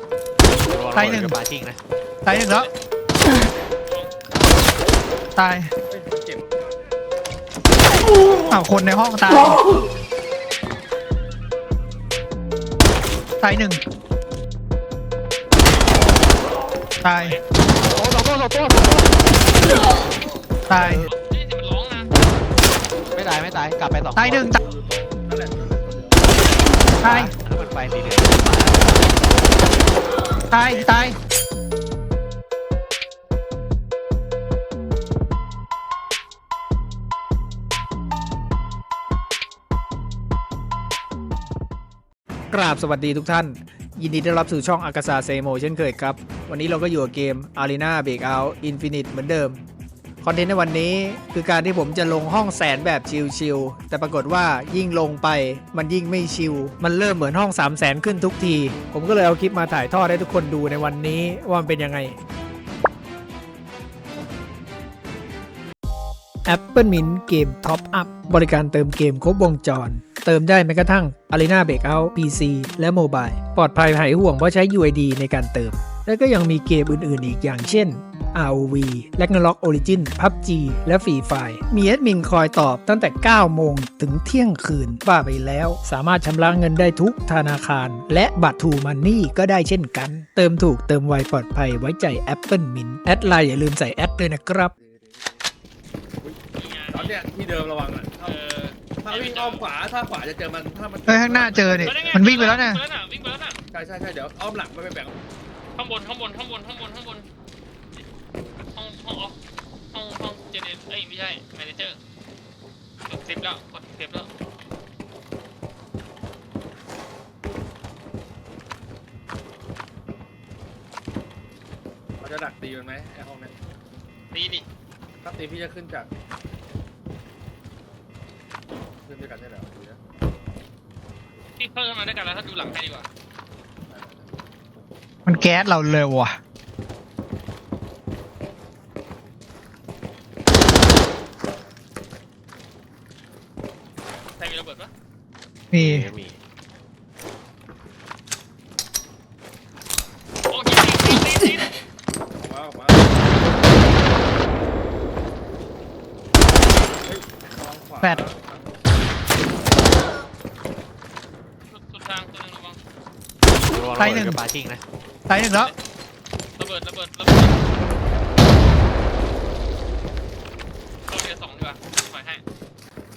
ตายหนึ่งกับปาทิ้งนะตายหนึ่งแล้ว ตายเฮ้ยเจ็บอ้าวคนในห้องตาย ตายหนึ่ง ตายโอ้สองตัวสองตัวสองตัวตายนี่จะมันร้องนะไม่ตายไม่ตายกลับไปสองตายหนึ่งตายนั่นแหละตายแล้วมันไปสีเหลือง ตายตายกราบสวัสดีทุกท่าน ยินดีต้อนรับสู่ช่องอากาซาเซโมเช่นเคยครับ วันนี้เราก็อยู่กับเกม Arena Breakout Infinite เหมือนเดิม คอนเทนต์ในวันนี้คือการที่ผมจะลงห้องแสนแบบชิลๆ แต่ปรากฏว่ายิ่งลงไปมันยิ่งไม่ชิล มันเริ่มเหมือนห้อง 3 0 0แสนขึ้นทุกที ผมก็เลยเอาคลิปมาถ่ายทอดให้ทุกคนดูในวันนี้ว่ามันเป็นยังไง Apple Mint เกม Top Up บริการเติมเกมครบวงจร เติมได้แม้กระทั่ง Arena Breakout PC และ Mobile ปลอดภัยหายห่วงเพราะใช้ UID ในการเติม และก็ยังมีเกมอื่นๆอีกอย่างเช่น ROV Ragnarok Origin PUBG และ Free Fire มีแอดมินคอยตอบตั้งแต่ 9 โมงถึงเที่ยงคืนว่าไปแล้ว สามารถชำระเงินได้ทุกธนาคาร และบัตรทูมันนี่ก็ได้เช่นกัน เติมถูกเติมไวปลอดภัยไว้ใจ Apple Mint แอดไลน์อย่าลืมใส่แอดด้วยนะครับตอนเนี้ยที่เดิมระวังอะเออถ้าวิ่งอ้อมขวาถ้าขวาจะเจอมันถ้ามันเฮ้ยข้างหน้าเจอเนี่ยมันวิ่งไปแล้วนะวิ่งไปแล้วน่ะวิ่งไปแล้วน่ะ ใช่ใช่ใช่เดี๋ยวอ้อมหลังไปไปแบ่ง ข้างบนข้างบนข้างบนข้างบนข้างบนห้องห้องออฟห้องห้องเจเนเอ้ยไม่ใช่แมเนเจอร์กดเซฟแล้วกดเซฟแล้วเราจะดักตีมันไหมไอ้ห้องเนี้ยตีดิถ้าตีพี่จะขึ้นจากขึ้นด้วยกันได้เหรอดูนะพี่เพิ่มมาด้วยกันแล้วถ้าดูหลังให้ดีกว่า มันแก๊สเราเร็วว่ะ ใครมีระเบิดปะมีมีโอ้ยตีตีตีตีออกมาออกมาเฮ้ยระวังขวาแปดสุดสุดทางตัวนึงระวังตายหนึ่งกับปาทิ้งนะตายหนึ่งแล้วระเบิดระเบิดระเบิดเราเรือสองดีกว่าปล่อยให้